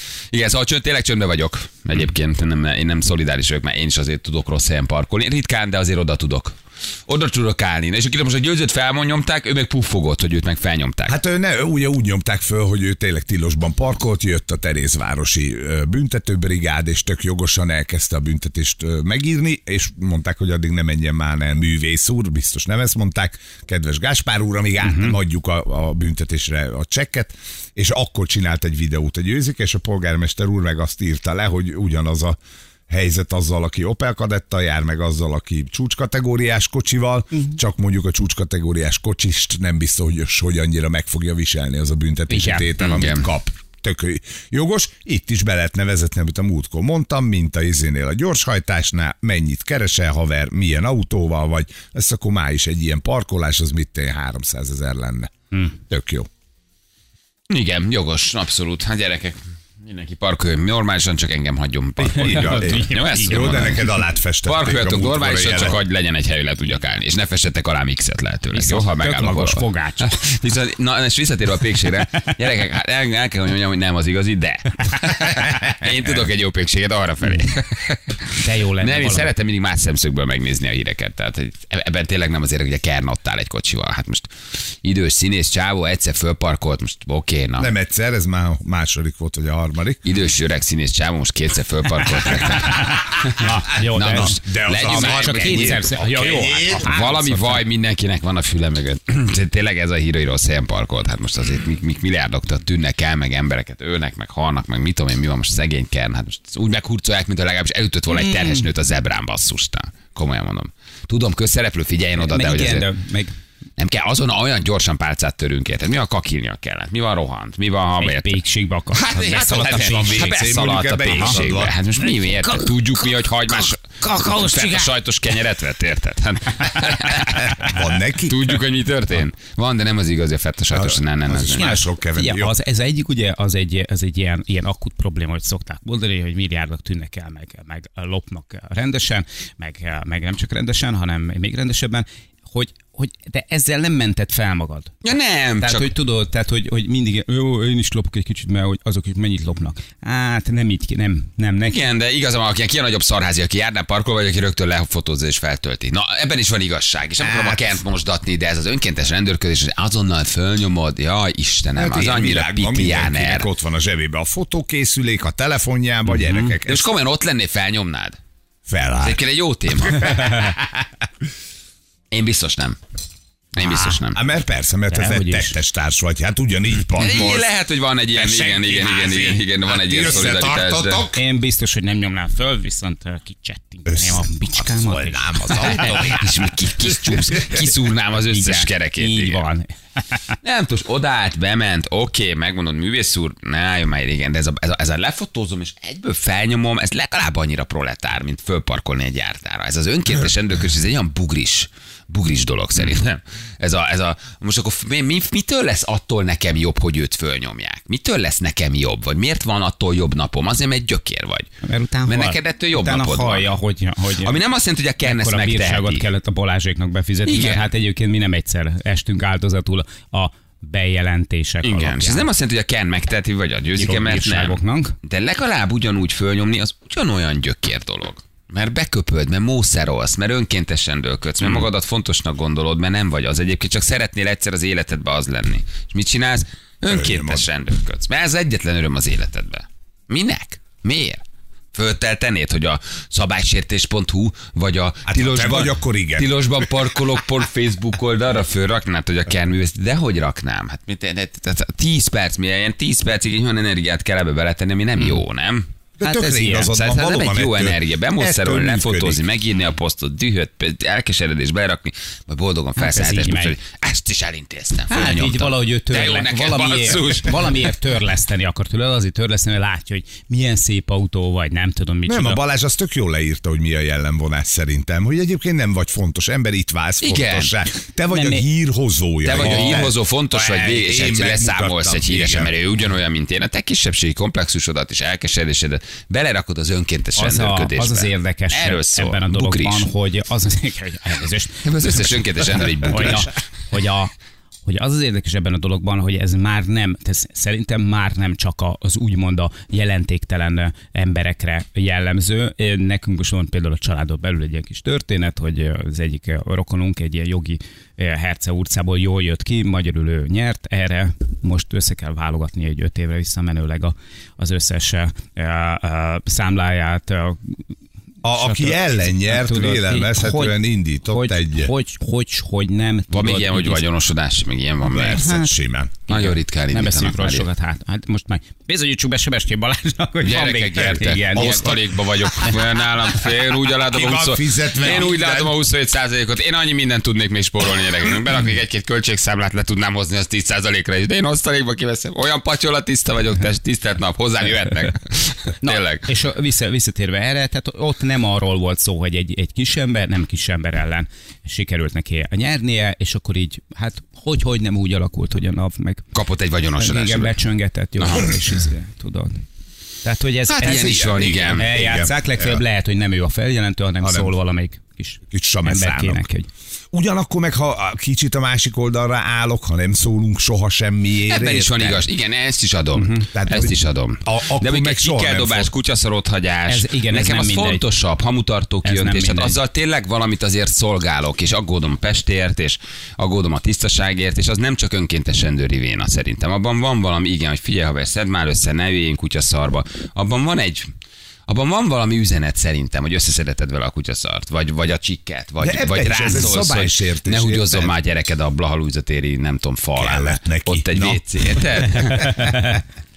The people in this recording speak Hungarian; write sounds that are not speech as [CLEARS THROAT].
Igen, szóval csönd, tényleg csöndbe vagyok. Egyébként nem, én nem szolidáris vagyok, mert én is azért tudok rossz helyen parkolni. Ritkán, de azért oda tudok. Oda tudok állni. És akkor most a győzőt felmondnyomták, ő meg puffogott, hogy őt meg felnyomták. Hát ő ne, ugye úgy nyomták föl, hogy ő tényleg tilosban parkolt, jött a Terézvárosi büntetőbrigád, és tök jogosan elkezdte a büntetést megírni, és mondták, hogy addig ne menjen már el művész úr, biztos nem ezt mondták, kedves Gáspár úr, amíg át nem adjuk a, a büntetésre a csekket, és akkor csinált egy videót a győzik, és a polgármester úr meg azt írta le, hogy ugyanaz a helyzet azzal, aki Opel kadettal jár, meg azzal, aki csúcskategóriás kocsival, csak mondjuk a csúcskategóriás kocsist nem biztos, hogy annyira meg fogja viselni az a büntetési tétel, amit Igen. kap. Tök jogos, itt is be lehetne vezetni, amit a múltkor mondtam, mint a izénél a gyorshajtásnál, mennyit keresel, haver, milyen autóval vagy, ez akkor már is egy ilyen parkolás, az mit tenni, 300 ezer lenne. Tök jó. Igen, jogos, abszolút. Hát gyerekek, mindenki parkoljon normálisan, csak engem hagyjon parkolni. Van, így- Jó, ezt Jó, de neked alát festették. Parkoljatok normálisan, csak hogy legyen egy hely, le tudjak állni. És ne fessetek alá mixet lehetőleg. Jó, ha megállok magos fogács. [LAUGHS] Viszont, na, és visszatérve a pékségre, gyerekek, hát el, el kell, mondjam, hogy nem az igazi, de. [LAUGHS] Én tudok egy jó pékséget arra felé. De jó lenne Nem, én szeretem mindig más szemszögből megnézni a híreket. Tehát hogy ebben tényleg nem azért, hogy a Kern ott áll egy kocsival. Hát most idős színész csávó egyszer fölparkolt, most oké, okay, na. Nem egyszer, ez már második volt, vagy a harmadik. Idős öreg színész csávó most kétszer fölparkolt. [LAUGHS] Na, jó, Na de, most, de az legyünk az már csak kétszer. Jó, jó. hát, hát, Valami vaj mindenkinek van a füle mögött. [CLEARS THROAT] Tényleg ez a hír, hogy rossz helyen parkolt. Hát most azért mik, mik milliárdoktól tűnnek el, meg embereket ölnek, meg halnak, meg mit tudom én, mi van most szegény Kern. Hát most úgy meghurcolják, mint a legalábbis elütött volna egy terhes nőt a zebrán basszusnál. Komolyan mondom. Tudom, közszereplő, figyeljen oda, de Meg hogy igen, azért... de meg Nem kell, azon olyan gyorsan pálcát törünk érted. Mi a kakilnia kellett? Mi van rohant? Mi van, ha egy miért? pékségbe akart. Hát, hát, beszaladt a hát, hát, hát beszaladt a pékségbe. Hát most mi miért? Ka- Tudjuk mi, hogy hagymás kakaós fett a csigár. sajtos kenyeret vett, érted? Hát, [LAUGHS] Van neki? Tudjuk, hogy mi történt. Van, de nem az igazi a fett a sajtos. Nem, nem, Az nem. is nem. mások keverni. Az, ez egyik, ugye, az egy, az egy ilyen, ilyen akut probléma, hogy szokták mondani, hogy milliárdok tűnnek el, meg, meg lopnak rendesen, meg, meg nem csak rendesen, hanem még rendesebben, hogy, hogy de ezzel nem mented fel magad. Ja nem, Tehát, csak hogy tudod, tehát, hogy, hogy mindig, jó, én is lopok egy kicsit, mert hogy azok is mennyit lopnak. Hát nem így, nem, nem, neki. igen, de igazam, aki ki a nagyobb szarházi, aki járná parkol, vagy aki rögtön lefotózza és feltölti. Na, ebben is van igazság. És nem akarom a Hát- kent mosdatni, de ez az önkéntes rendőrködés, hogy azonnal fölnyomod, jaj, Istenem, Hát az ilyen annyira pitiáner. ott van a zsebébe a fotókészülék, a telefonjában, uh-huh. gyerekek. És Ez komolyan ott lennél, felnyomnád. Ez feláll. egyébként egy jó téma. [LAUGHS] Én biztos nem. Én biztos nem. Hát mert persze, mert ez egy tettes társ vagy, hát ugyanígy Igen, parkolsz. lehet, hogy van egy ilyen, igen, igen, igen, igen, igen, van Hát egy ti ilyen szolidaritás. De... Én biztos, hogy nem nyomnám föl, viszont kicsettinteném a bicskámat. Szólnám az autó. [LAUGHS] És kiszúrnám az összes Igen, kerekét. Így igen. van. [LAUGHS] Nem tudom, odállt, bement, oké, okay, megmondod, művész úr, ne álljon már igen, de ez a, ez, a, ez a lefotózom, és egyből felnyomom, ez legalább annyira proletár, mint fölparkolni egy jártára. Ez az önkéntes [LAUGHS] rendőrkös, ez egy olyan bugris bugris dolog szerintem. Ez a, ez a, most akkor mi, mi, mitől lesz attól nekem jobb, hogy őt fölnyomják? Mitől lesz nekem jobb? Vagy miért van attól jobb napom? Azért, mert gyökér vagy. Mert utána mert hal- neked ettől jobb utána napod hallja, van. hogy, hogy Ami nem azt jelenti, hogy a Kern ezt megteheti. kellett a Balázséknak befizetni, Igen. mert hát egyébként mi nem egyszer estünk áldozatul a bejelentések Igen, alapján. és ez nem azt jelenti, hogy a Ken megteheti, vagy a győzike, mert nem. De legalább ugyanúgy fölnyomni, az ugyanolyan gyökér dolog. Mert beköpöd, mert mószerolsz, mert önkéntesen dölködsz, Hmm. mert magadat fontosnak gondolod, mert nem vagy az egyébként, csak szeretnél egyszer az életedbe az lenni. És mit csinálsz? Önkéntesen dölködsz. Mert ez egyetlen öröm az életedbe. Minek? Miért? Fölteltenéd, hogy a szabálysértés.hu vagy a Hát, tilosban, vagy, akkor igen. tilosban [LAUGHS] parkolok pont Facebook oldalra fölraknád, hogy a kernművész, de hogy raknám? Hát mit, de, de, de, 10 perc, milyen ilyen 10 percig egy olyan energiát kell ebbe beletenni, ami nem jó, nem? De Hát ez ilyen. van, ez nem egy jó ettől- energia, bemószerolni, ettől lefotózni, megírni a posztot, dühöt, elkeseredés berakni, majd boldogan Hát ez felszállítás, hogy megy. ezt is elintéztem. Hát így valahogy ő törle, valamiért, valamiért törleszteni akar tőle, azért törleszteni, mert látja, hogy milyen szép autó vagy, nem tudom mit Nem, a Balázs az tök jól leírta, hogy mi a jellemvonás szerintem, hogy egyébként nem vagy fontos ember, itt válsz Igen. fontossá. Te vagy Nem, a hírhozója. Te vagy a hírhozó, fontos vagy, és egyszer leszámolsz egy híresen, mert ő ugyanolyan, mint én. A te kisebbségi komplexusodat és elkeseredésedet belerakod az önkéntes az, a, rendőrködésbe. az az érdekes Erről szól. ebben a dologban, Bugris. hogy az [LAUGHS] az. Az összes önkéntes rendőr egy hogy, bugris. a, hogy, a, hogy az az érdekes ebben a dologban, hogy ez már nem, ez szerintem már nem csak az úgymond a jelentéktelen emberekre jellemző. Nekünk most van például a családon belül egy ilyen kis történet, hogy az egyik rokonunk egy ilyen jogi Herce utcából jól jött ki, magyarul ő nyert, erre most össze kell válogatni egy öt évre visszamenőleg az összes számláját, A, aki ellen nyert, Tudod, vélelmezhetően hogy- indított hogy, egy... Hogy, hogy, hogy nem. Van még tudod, ilyen, hogy vagyonosodás, meg ilyen van, Persze, Hát, simán. nagyon ritkán Nem beszéljük róla sokat, hát, hát most már bizonyítsuk be Sebestyén Balázsnak, hogy van még gyertek, Igen, osztalékba vagyok, [LAUGHS] olyan nálam fél, úgy látom a van 20, fizetve én úgy látom a 27 ot én annyi mindent tudnék még spórolni gyerekek. Beraknék egy-két költségszámlát, le tudnám hozni az 10 ra is, de én osztalékba kiveszem. Olyan patyola tiszta vagyok, test, tisztelt nap, hozzám jöhetnek. Na, Tényleg. és vissza, visszatérve erre, tehát ott nem arról volt szó, hogy egy, egy kis ember, nem kis ember ellen sikerült neki nyernie, és akkor így, hát hogy, hogy nem úgy alakult, hogy a nap meg Kapott egy vagyonosodást. igen, becsöngetett, jó, és izé, tudod. Tehát, hogy ez, Hát ez ilyen is van, igen. Eljátszák, legfeljebb lehet, hogy nem ő a feljelentő, hanem, Hanem- szól valamelyik kis, Kis emberkének, hogy Ugyanakkor meg, ha kicsit a másik oldalra állok, ha nem szólunk soha semmiért. Ebben is van igaz. Igen, ezt is adom. Mhm. Tehát, ezt is adom. a- akkor De meg soha kikeldobás, fog- kutyaszorothagyás. Ez- igen, ez Nekem nem az mindegy. fontosabb, hamutartó Ez kijöntés. Tehát azzal tényleg valamit azért szolgálok, és aggódom a Pestért, és aggódom a tisztaságért, és az nem csak önkéntes rendőri véna szerintem. Abban van valami, igen, hogy figyelj, haver, szedd már össze, ne kutyaszarba. Abban van egy abban van valami üzenet szerintem, hogy összeszedheted vele a kutyaszart, vagy, vagy a csikket, vagy, De vagy rászólsz, hogy ne húgyozzon már gyereked a Blahalújzatéri, nem tudom, falán. Ott egy. WC, érted? [LAUGHS]